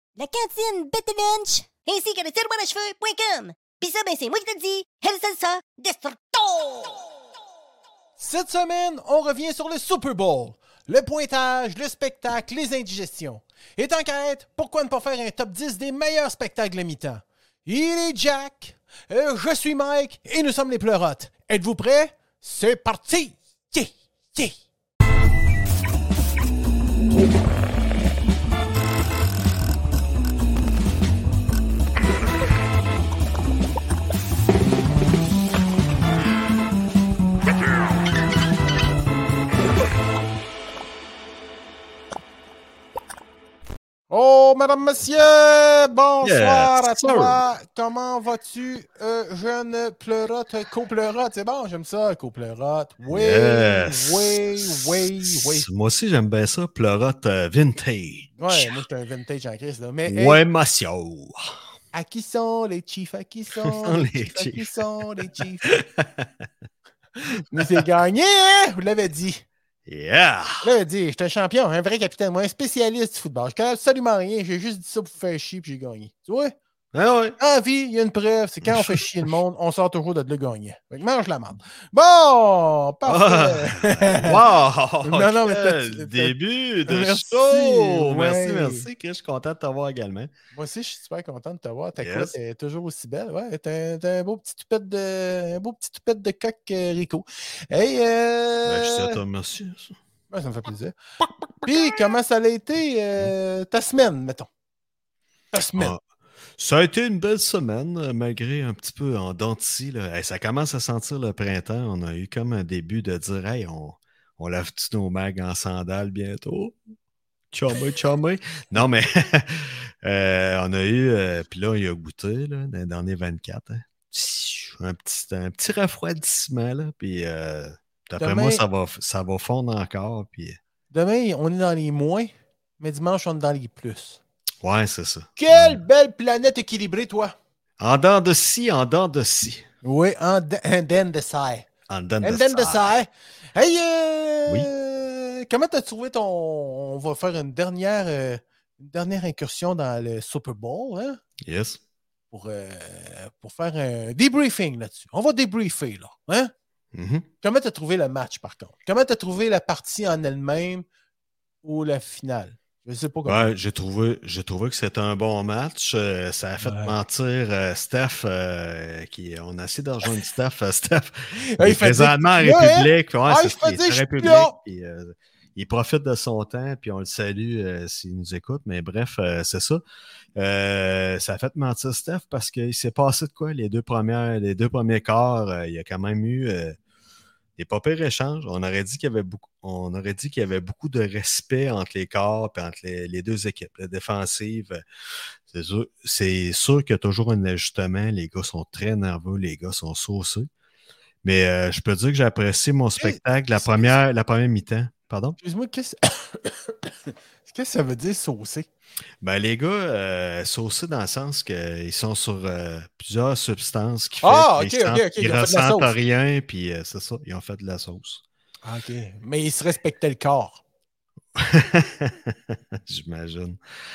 La cantine Betty Lunch. ainsi que le tiroir à cheveux.com. Pis ça, ben c'est moi qui te le dis, Hell Salsa Destructo! Cette semaine, on revient sur le Super Bowl. Le pointage, le spectacle, les indigestions. Et tant qu'à être, pourquoi ne pas faire un top 10 des meilleurs spectacles à mi-temps? Il est Jack, euh, je suis Mike et nous sommes les pleurotes. Êtes-vous prêts? C'est parti! Yeah, yeah. Oh, madame, monsieur, bonsoir Yes, à sir. toi. Comment vas-tu, euh, jeune pleurote, co-pleurote? C'est bon, j'aime ça, co-pleurote. Oui, Yes. oui, oui, oui. Moi aussi, j'aime bien ça, pleurote euh, vintage. Ouais, moi, j'étais un vintage en crise, là. Mais, hey, Ouais, monsieur. à qui sont les chiefs? À qui sont Les les chiefs? À qui Chiefs. sont les chiefs? Mais c'est gagné, hein? Vous l'avez dit. Yeah. Vous l'avez dit. J'étais un champion, un vrai capitaine, moi, un spécialiste du football. Je connais absolument rien. J'ai juste dit ça pour vous faire chier, puis j'ai gagné. Tu vois? Ah ouais. En vie, il y a une preuve. C'est quand on fait chier le monde, on sort toujours de le gagner. Fait que mange la merde. Bon! Parfait! Wow! Non, non, mais Quel t'as- t'as- début de Merci, show! ouais. Merci, merci, Chris. Je suis content de t'avoir également. Moi aussi, je suis super content de te voir. Ta Yes. couette est toujours aussi belle. Ouais, t'as un- t'as un beau petit toupette de, un beau petit toupette de coq euh, Rico. Hey, euh, Ben, je te remercie. ça. ouais, ça me fait plaisir. Puis, comment ça a été euh, ta semaine, mettons? Ta semaine. Ah, Ça a été une belle semaine, euh, malgré un petit peu en dents de scie, là. Hey, ça commence à sentir le printemps. On a eu comme un début de dire Hey, on, on lave-tu nos mags en sandales bientôt? Chumé, chumé. Non, mais euh, on a eu. euh, Puis là, il a goûté là, dans les derniers 24. hein. Un petit, un petit rafraîchissement. là, Puis euh, d'après Demain- moi, ça va, ça va fondre encore. Puis Demain, on est dans les moins, mais dimanche, on est dans les plus. ouais, c'est ça. Quelle belle planète équilibrée, toi! En dents de scie, en dents de scie. Oui, en den de Sai. En dents And then the scie. side. Hey, euh, comment t'as trouvé ton. On va faire une dernière, euh, une dernière incursion dans le Super Bowl, hein, Yes. Pour, euh, pour faire un debriefing là-dessus. On va débriefer, là. Hein? Mhm. Comment t'as trouvé le match, par contre? Comment t'as trouvé la partie en elle-même ou la finale? Je sais pas comment. Ouais, j'ai trouvé, j'ai trouvé que c'était un bon match. Euh, ça a fait Ouais. mentir euh, Steph, euh, qui on a essayé de rejoindre Steph. euh, Steph Ah, il il est fait présentement en dire, là, hein? République. Ouais, Ah, c'est il ce fait qu'il est dire, en je suis République, là. puis, euh, il profite de son temps, puis on le salue euh, s'il nous écoute. Mais bref, euh, c'est ça. Euh, ça a fait mentir Steph parce qu'il s'est passé de quoi les deux premières, les deux premiers quarts. euh, il y a quand même eu euh, des pas pires échanges. On aurait dit qu'il y avait beaucoup, on aurait dit qu'il y avait beaucoup de respect entre les corps et entre les, les deux équipes. La défensive, euh, c'est sûr, c'est sûr qu'il y a toujours un ajustement. Les gars sont très nerveux, les gars sont saucés. Mais euh, je peux dire que j'ai apprécié mon spectacle la excuse- première, la première mi-temps. Pardon? Excuse-moi, qu'est-ce qu'est-ce que ça veut dire saucer? Ben, les gars, euh, saucés dans le sens qu'ils sont sur euh, plusieurs substances qui font Ah, qu'ils ok, ok, sentent- ok, qu'ils ils ont fait de la ressentent sauce. rien, puis euh, c'est ça, ils ont fait de la sauce. Ah, OK. Mais il se respectait le corps. J'imagine.